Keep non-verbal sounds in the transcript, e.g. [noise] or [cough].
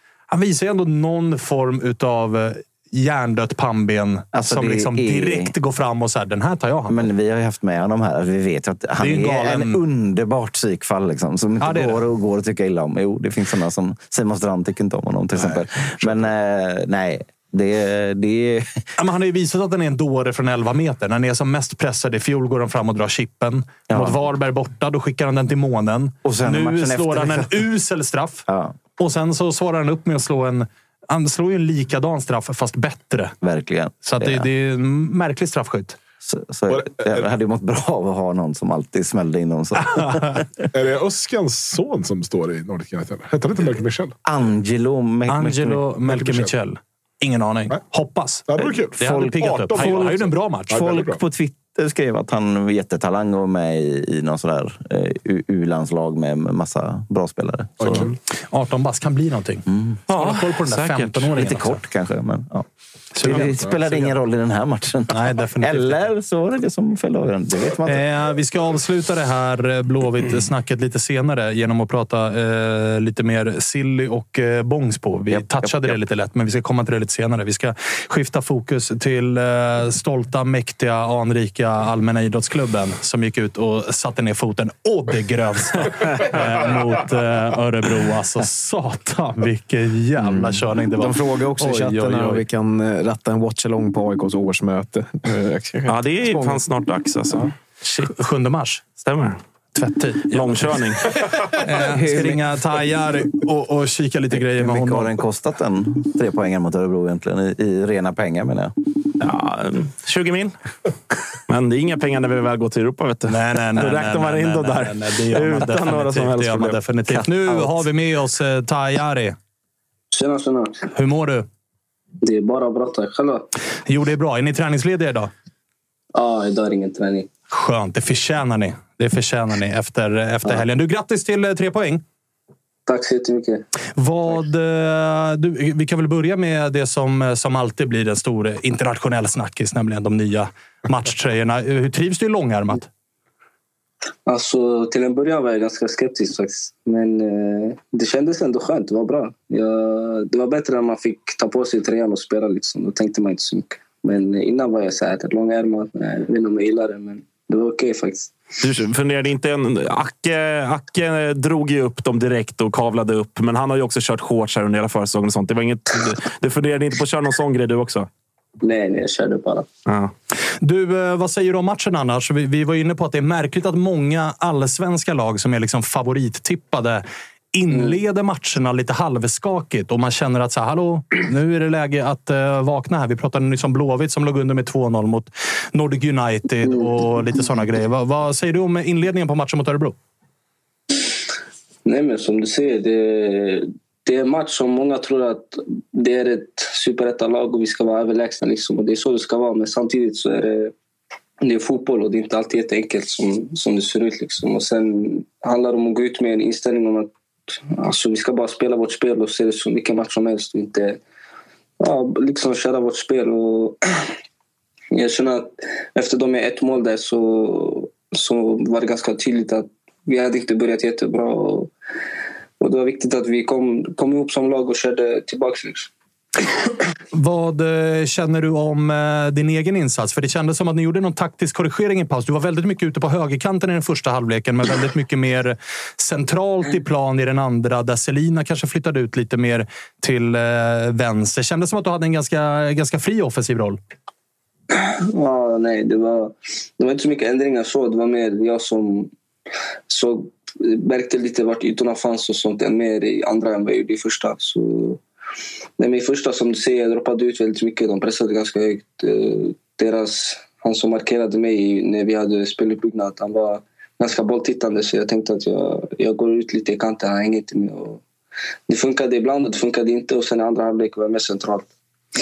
Han visar ju ändå någon form utav hjärndött pannben Alltså, som liksom är- direkt går fram och säger den här tar jag hand om." Men vi har ju haft med honom här. Vi vet att han Det är är, en galen- underbart psykfall. Liksom, som inte Ja, går, det. och går att tycka illa om. Jo, det finns sådana som Simon Strand tycker inte om honom till exempel. Men eh, nej, det, det Ja, han har ju visat att den är en dåre från 11 meter. När ni är som mest pressade i fjol går han fram och drar chippen. Ja. Mot Varberg borta, då skickar han den till månen. Och sen nu slår efter- han en usel straff. Ja. Och sen så svarar han upp med att slå en... Han slår ju en likadan straff, fast bättre. verkligen. Så att det, Ja. det är en märklig straffskytt. Så, så, jag hade ju mått bra av att ha någon som alltid smällde in dem. Så. [laughs] Är det Öskans son som står i Nordic United? Hette han inte Melker Michel? Angelo, Angelo Melker Michel. Ingen aning. Nej. Hoppas. Det vore kul. Det hade Folk- piggat upp. 18 Han, gjorde en bra match. Folk på Twitter skrev att han var jättetalang och med i, i någon sådär eh, U-landslag med massa bra spelare. Så, Oj, kul. 18 bast kan bli någonting. Mm. Hålla koll på den där säkert. 15-åringen lite också. kort kanske, men ja. Det spelade ingen roll i den här matchen. Nej, definitivt Eller så var det det som fällde avgörandet. Det vet man inte. Eh, vi ska avsluta det här eh, Blåvitt-snacket lite senare genom att prata eh, lite mer Silly och eh, Bångsbo. Vi Japp, touchade japp, det lite lätt, men vi ska komma till det lite senare. Vi ska skifta fokus till eh, stolta, mäktiga, anrika Allmänna idrottsklubben som gick ut och satte ner foten å det grövsta [laughs] eh, mot eh, Örebro. Alltså satan vilken jävla körning det var. De frågar också i Oj, chatten oj, om oj. vi kan eh, ratta en watchalong på AIKs årsmöte. Eh, Ja, det är fan snart dags alltså. Shit, 7 mars. stämmer. Tvättid. Långkörning. [laughs] Eh, ska ringa Tajar och, och kika lite grejer Hur med mycket har honom. den kostat den tre poängen mot Örebro egentligen? I, I rena pengar menar jag. Ja, 20 mil. Men det är inga pengar när vi väl går till Europa. Vet du. Nej, nej, nej. Då räknar man in dem där. nej, nej, Utan några som helst det gör man problem. definitivt. Nu har vi med oss eh, Tajari. Tjena, tjena. Hur mår du? Det är bara bra tack. Själva? Jo, det är bra. Är ni träningslediga idag? Ja, idag är det ingen träning. Skönt. Det förtjänar ni. Det förtjänar ni efter, efter helgen. Du, grattis till eh, tre poäng. Tack så jättemycket. Vad, eh, du, vi kan väl börja med det som, eh, som alltid blir en stor internationell snackis, nämligen de nya matchtröjorna. Hur trivs du i långärmat? Alltså, till en början var jag ganska skeptisk faktiskt. Men eh, det kändes ändå skönt. Det var bra. Jag, det var bättre när man fick ta på sig tröjan och spela. Liksom. Då tänkte man inte så mycket. Men innan var jag så här, långärmat. Eh, jag vet inte om jag gillar det, men det var okej faktiskt. Du funderade inte en... Acke, Acke drog ju upp dem direkt och kavlade upp. Men han har ju också kört shorts här under hela försäsongen. och sånt. Det var inget, du, du funderade inte på att köra någon sån grej du också? Nej, nej, jag körde bara. Ja. Du, eh, vad säger du om matchen annars? Vi, vi var inne på att det är märkligt att många allsvenska lag som är liksom favorittippade inleder matcherna lite halvskakigt och man känner att så här, hallå, nu är det läge att uh, vakna här. Vi pratade nyss om Blåvitt som låg under med 2-0 mot Nordic United och lite sådana grejer. Va, vad säger du om inledningen på matchen mot Örebro? Nej, men som du säger, det, det är en match som många tror att det är ett superettalag och vi ska vara överlägsna. Liksom. Och det är så det ska vara, men samtidigt så är det, det är fotboll och det är inte alltid jätteenkelt som, som det ser ut. Liksom. Och sen handlar det om att gå ut med en inställning om att alltså, vi ska bara spela vårt spel och se det som vilken match som helst och inte ja, liksom köra vårt spel. Och [clears throat] jag känner att efter de ett mål där så, så var det ganska tydligt att vi hade inte börjat jättebra. Och, och det var viktigt att vi kom, kom ihop som lag och körde tillbaka. Liksom. Vad eh, känner du om eh, din egen insats? För det kändes som att ni gjorde någon taktisk korrigering i paus. Du var väldigt mycket ute på högerkanten i den första halvleken, men väldigt mycket mer centralt i plan i den andra, där Selina kanske flyttade ut lite mer till eh, vänster. Kändes som att du hade en ganska, ganska fri offensiv roll. Ja, nej, det var, det var inte så mycket ändringar så. Det var mer jag som såg, märkte lite vart ytorna fanns och sånt än mer i andra än vad jag gjorde i första. Så, nej, men I första, som du säger, jag droppade ut väldigt mycket. De pressade ganska högt. Eh, deras, han som markerade mig när vi hade speluppbyggnad, han var ganska bolltittande så jag tänkte att jag, jag går ut lite i kanten, han hänger inte med. Och det funkade ibland och det funkade inte och sen i andra halvlek var jag mer centralt.